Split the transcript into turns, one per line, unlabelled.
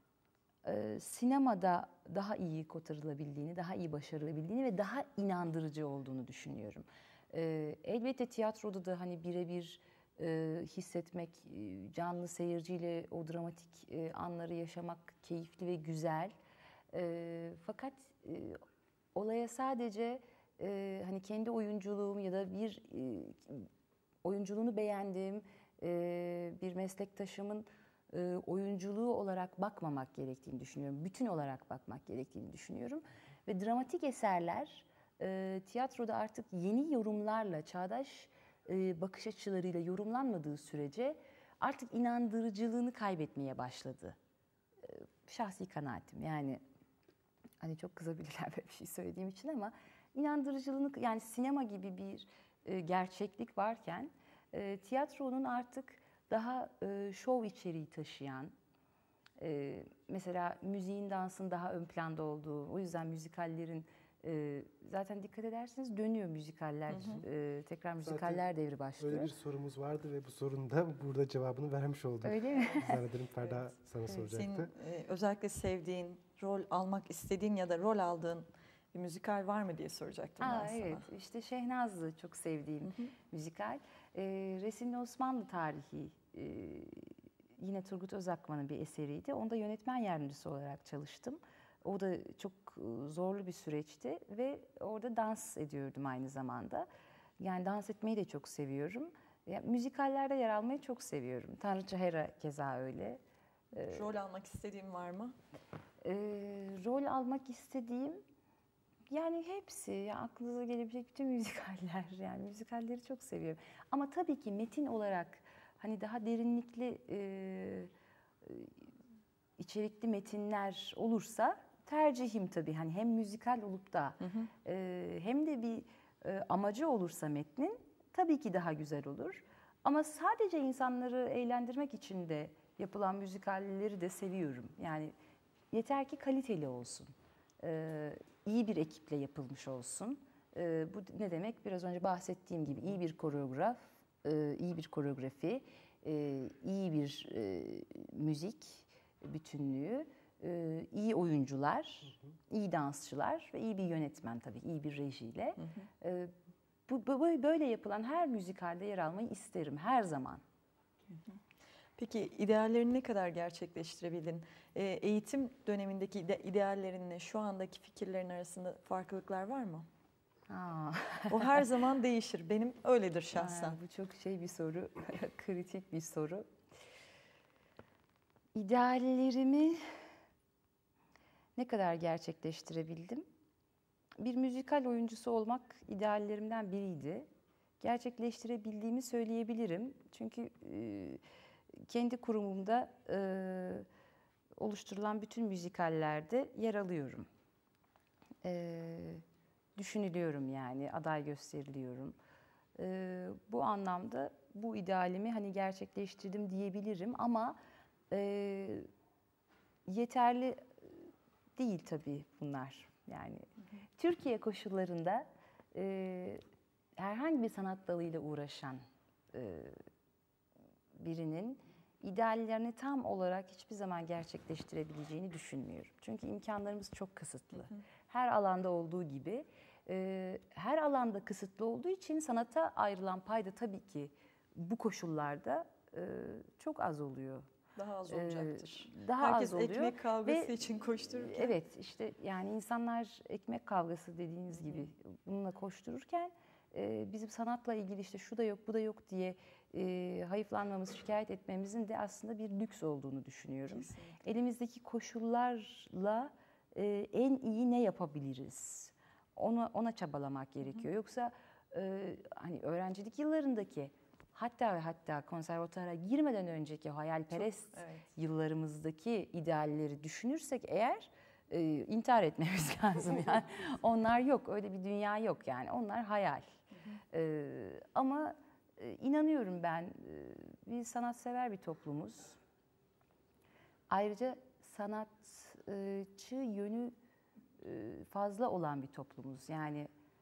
sinemada daha iyi kotarılabildiğini, daha iyi başarılabildiğini ve daha inandırıcı olduğunu düşünüyorum. Elbette tiyatroda da hani birebir hissetmek, canlı seyirciyle o dramatik anları yaşamak keyifli ve güzel. Fakat olaya sadece hani kendi oyunculuğum ya da bir oyunculuğunu beğendiğim bir meslektaşımın e, oyunculuğu olarak bakmamak gerektiğini düşünüyorum. Bütün olarak bakmak gerektiğini düşünüyorum. Ve dramatik eserler e, tiyatroda artık yeni yorumlarla, çağdaş e, bakış açılarıyla yorumlanmadığı sürece artık inandırıcılığını kaybetmeye başladı. E, şahsi kanaatim yani hani çok kızabilirler böyle bir şey söylediğim için ama inandırıcılığını yani sinema gibi bir gerçeklik varken tiyatronun artık daha e, şov içeriği taşıyan e, mesela müziğin dansın daha ön planda olduğu o yüzden müzikallerin e, zaten dikkat ederseniz dönüyor müzikaller e, tekrar müzikaller devri başlıyor.
Öyle bir sorumuz vardı ve bu sorunun da burada cevabını vermiş oldum.
Öyle mi?
Zannederim Ferda sana soracaktı.
Senin e, özellikle sevdiğin, rol almak istediğin ya da rol aldığın bir müzikal var mı diye soracaktım
Aa,
ben sana.
evet işte Şehnazlı çok sevdiğim müzikal. Ee, Resimli Osmanlı tarihi e, yine Turgut Özakman'ın bir eseriydi. Onda yönetmen yardımcısı olarak çalıştım. O da çok e, zorlu bir süreçti ve orada dans ediyordum aynı zamanda. Yani dans etmeyi de çok seviyorum. Yani, müzikallerde yer almayı çok seviyorum. Tanrıça Hera keza öyle.
Rol almak istediğin var mı?
Ee, rol almak istediğim yani hepsi ya aklınıza gelebilecek bütün müzikaller yani müzikalleri çok seviyorum. Ama tabii ki metin olarak hani daha derinlikli e, e, içerikli metinler olursa tercihim tabii hani hem müzikal olup da e, hem de bir e, amacı olursa metnin tabii ki daha güzel olur. Ama sadece insanları eğlendirmek için de yapılan müzikalleri de seviyorum. Yani yeter ki kaliteli olsun. Ee, iyi bir ekiple yapılmış olsun. Ee, bu ne demek? Biraz önce bahsettiğim gibi iyi bir koreograf, e, iyi bir koreografi, e, iyi bir e, müzik bütünlüğü, e, iyi oyuncular, iyi dansçılar ve iyi bir yönetmen tabii, iyi bir rejiyle. E, bu, bu böyle yapılan her müzikalde yer almayı isterim her zaman.
Peki ideallerini ne kadar gerçekleştirebildin? Ee, eğitim dönemindeki ide- ideallerinle şu andaki fikirlerin arasında farklılıklar var mı?
Aa.
O her zaman değişir. Benim öyledir şahsen.
Ha, bu çok şey bir soru, kritik bir soru. İdeallerimi ne kadar gerçekleştirebildim? Bir müzikal oyuncusu olmak ideallerimden biriydi. Gerçekleştirebildiğimi söyleyebilirim. Çünkü e, kendi kurumumda e, oluşturulan bütün müzikallerde yer alıyorum. E, düşünülüyorum yani, aday gösteriliyorum. Ee, bu anlamda bu idealimi hani gerçekleştirdim diyebilirim ama e, yeterli değil tabii bunlar. Yani Türkiye koşullarında e, herhangi bir sanat dalıyla uğraşan e, birinin ideallerini tam olarak hiçbir zaman gerçekleştirebileceğini düşünmüyorum. Çünkü imkanlarımız çok kısıtlı. Her alanda olduğu gibi e, her alanda kısıtlı olduğu için sanata ayrılan payda tabii ki bu koşullarda e, çok az oluyor.
Daha az
Ee,
olacaktır.
Daha
Herkes
az oluyor.
ekmek kavgası
Ve-
için koştururken.
Evet işte yani insanlar ekmek kavgası dediğiniz gibi bununla koştururken e, bizim sanatla ilgili işte şu da yok bu da yok diye e, hayıflanmamız, şikayet etmemizin de aslında bir lüks olduğunu düşünüyorum.
Kesinlikle.
Elimizdeki koşullarla e, en iyi ne yapabiliriz? Ona ona çabalamak gerekiyor. Yoksa e, hani öğrencilik yıllarındaki hatta ve hatta konservatuara girmeden önceki hayalperest
Evet.
yıllarımızdaki idealleri düşünürsek eğer e, intihar etmemiz lazım yani. Onlar yok, öyle bir dünya yok yani. Onlar hayal. E, ama e, inanıyorum ben e, biz sanatsever bir toplumuz. Ayrıca sanatçı yönü e, fazla olan bir toplumuz. Yani